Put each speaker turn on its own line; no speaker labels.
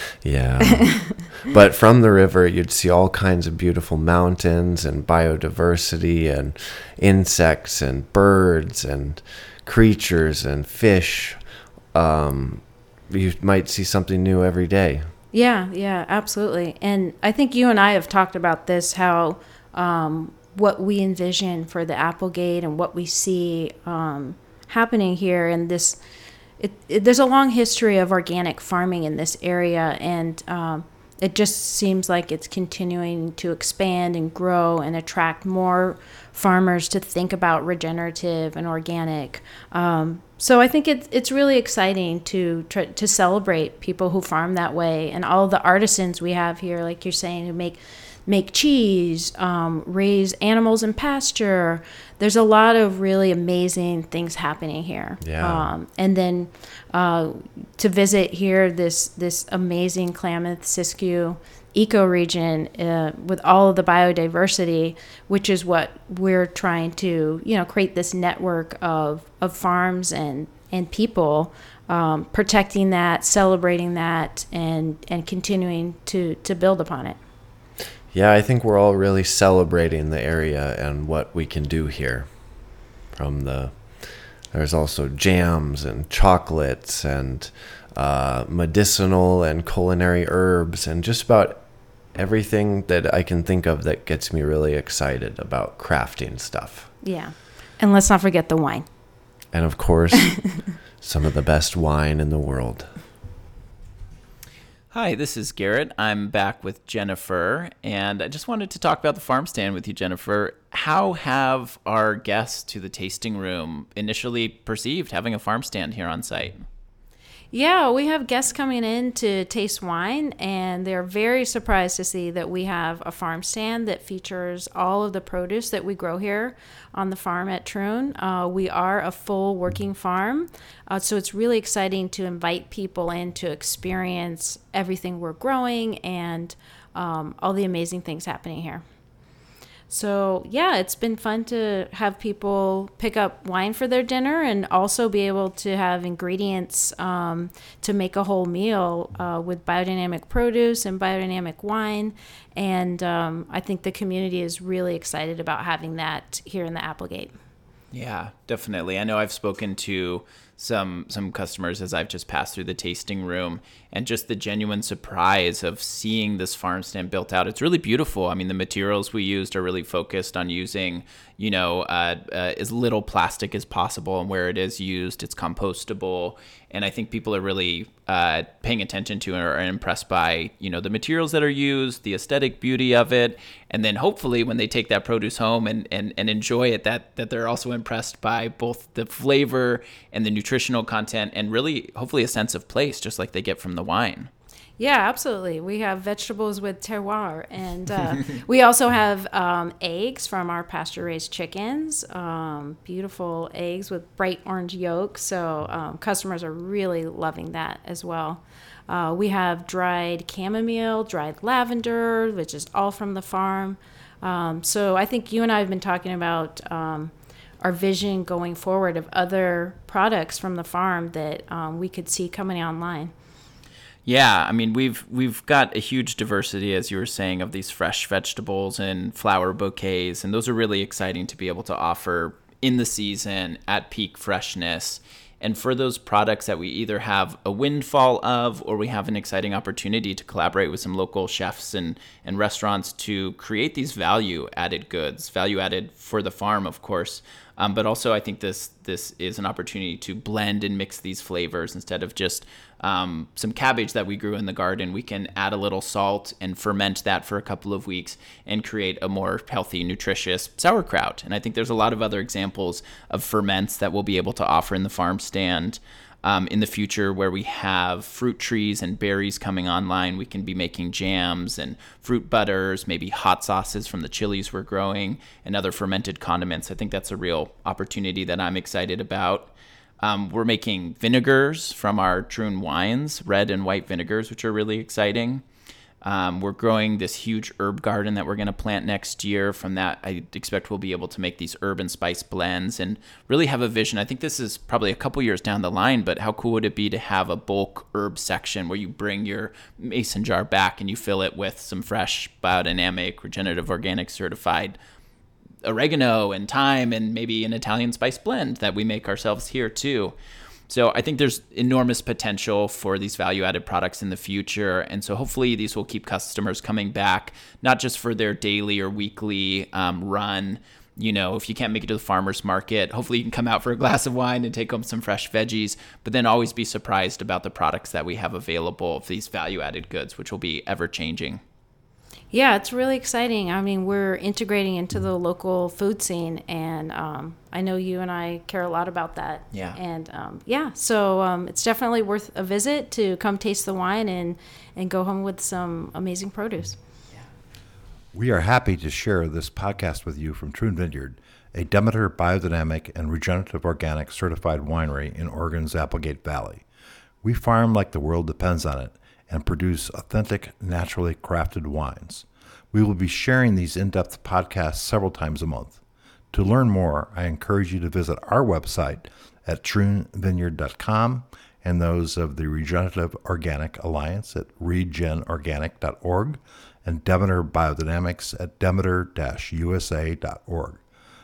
Yeah. but from the river, you'd see all kinds of beautiful mountains and biodiversity and insects and birds and creatures and fish. Um, you might see something new every day.
Yeah, yeah, absolutely. And I think you and I have talked about this how um, what we envision for the Applegate and what we see um, happening here and this it, it, there's a long history of organic farming in this area and um, it just seems like it's continuing to expand and grow and attract more farmers to think about regenerative and organic. Um, so I think it's it's really exciting to to celebrate people who farm that way and all the artisans we have here, like you're saying, who make make cheese, um, raise animals in pasture. There's a lot of really amazing things happening here.
Yeah.
Um, and then uh, to visit here, this this amazing Klamath Siskiyou ecoregion uh, with all of the biodiversity, which is what we're trying to, you know, create this network of, of farms and, and people, um, protecting that, celebrating that, and, and continuing to, to build upon it.
Yeah, I think we're all really celebrating the area and what we can do here. From the there's also jams and chocolates and uh, medicinal and culinary herbs and just about everything that I can think of that gets me really excited about crafting stuff.
Yeah. And let's not forget the wine.
And of course, some of the best wine in the world.
Hi, this is Garett. I'm back with Jennifer, and I just wanted to talk about the farm stand with you, Jennifer. How have our guests to the tasting room initially perceived having a farm stand here on site?
Yeah, we have guests coming in to taste wine, and they're very surprised to see that we have a farm stand that features all of the produce that we grow here on the farm at Troon. Uh, we are a full working farm, uh, so it's really exciting to invite people in to experience everything we're growing and um, all the amazing things happening here. So, yeah, it's been fun to have people pick up wine for their dinner and also be able to have ingredients um, to make a whole meal uh, with biodynamic produce and biodynamic wine. And um, I think the community is really excited about having that here in the Applegate.
Yeah, definitely. I know I've spoken to some some customers as I've just passed through the tasting room and just the genuine surprise of seeing this farm stand built out. It's really beautiful. I mean, the materials we used are really focused on using, you know, uh, uh, as little plastic as possible, and where it is used, it's compostable. And I think people are really uh, paying attention to and are impressed by, you know, the materials that are used, the aesthetic beauty of it, and then hopefully when they take that produce home and, and, and enjoy it, that that they're also impressed by both the flavor and the nutritional content, and really hopefully a sense of place, just like they get from the wine.
Yeah, absolutely. We have vegetables with terroir, and uh, we also have um, eggs from our pasture-raised chickens. Um, beautiful eggs with bright orange yolk. So um, customers are really loving that as well. Uh, we have dried chamomile, dried lavender, which is all from the farm. Um, so I think you and I have been talking about um, our vision going forward of other products from the farm that um, we could see coming online.
Yeah, I mean we've we've got a huge diversity, as you were saying, of these fresh vegetables and flower bouquets, and those are really exciting to be able to offer in the season at peak freshness. And for those products that we either have a windfall of or we have an exciting opportunity to collaborate with some local chefs and, and restaurants to create these value added goods, value added for the farm, of course, um, but also, I think this this is an opportunity to blend and mix these flavors instead of just um, some cabbage that we grew in the garden. We can add a little salt and ferment that for a couple of weeks and create a more healthy, nutritious sauerkraut. And I think there's a lot of other examples of ferments that we'll be able to offer in the farm stand um, in the future where we have fruit trees and berries coming online. We can be making jams and fruit butters, maybe hot sauces from the chilies we're growing, and other fermented condiments. I think that's a real opportunity that I'm excited about. Um, we're making vinegars from our Troon wines, red and white vinegars, which are really exciting. Um, we're growing this huge herb garden that we're going to plant next year. From that, I expect we'll be able to make these herb and spice blends and really have a vision. I think this is probably a couple years down the line, but how cool would it be to have a bulk herb section where you bring your mason jar back and you fill it with some fresh, biodynamic, regenerative, organic certified oregano and thyme and maybe an Italian spice blend that we make ourselves here too. So I think there's enormous potential for these value added products in the future. And so hopefully these will keep customers coming back, not just for their daily or weekly um, run you know, if you can't make it to the farmer's market, hopefully you can come out for a glass of wine and take home some fresh veggies, but then always be surprised about the products that we have available of these value added goods, which will be ever changing.
Yeah, it's really exciting. I mean, we're integrating into the local food scene, and um, I know you and I care a lot about that.
Yeah.
And um, yeah, so um, it's definitely worth a visit to come taste the wine and and go home with some amazing produce.
We are happy to share this podcast with you from Troon Vineyard, a Demeter biodynamic and regenerative organic certified winery in Oregon's Applegate Valley. We farm like the world depends on it and produce authentic, naturally crafted wines. We will be sharing these in depth podcasts several times a month. To learn more, I encourage you to visit our website at troonvineyard.com and those of the Regenerative Organic Alliance at regenorganic.org and Demeter Biodynamics at demeter-usa.org.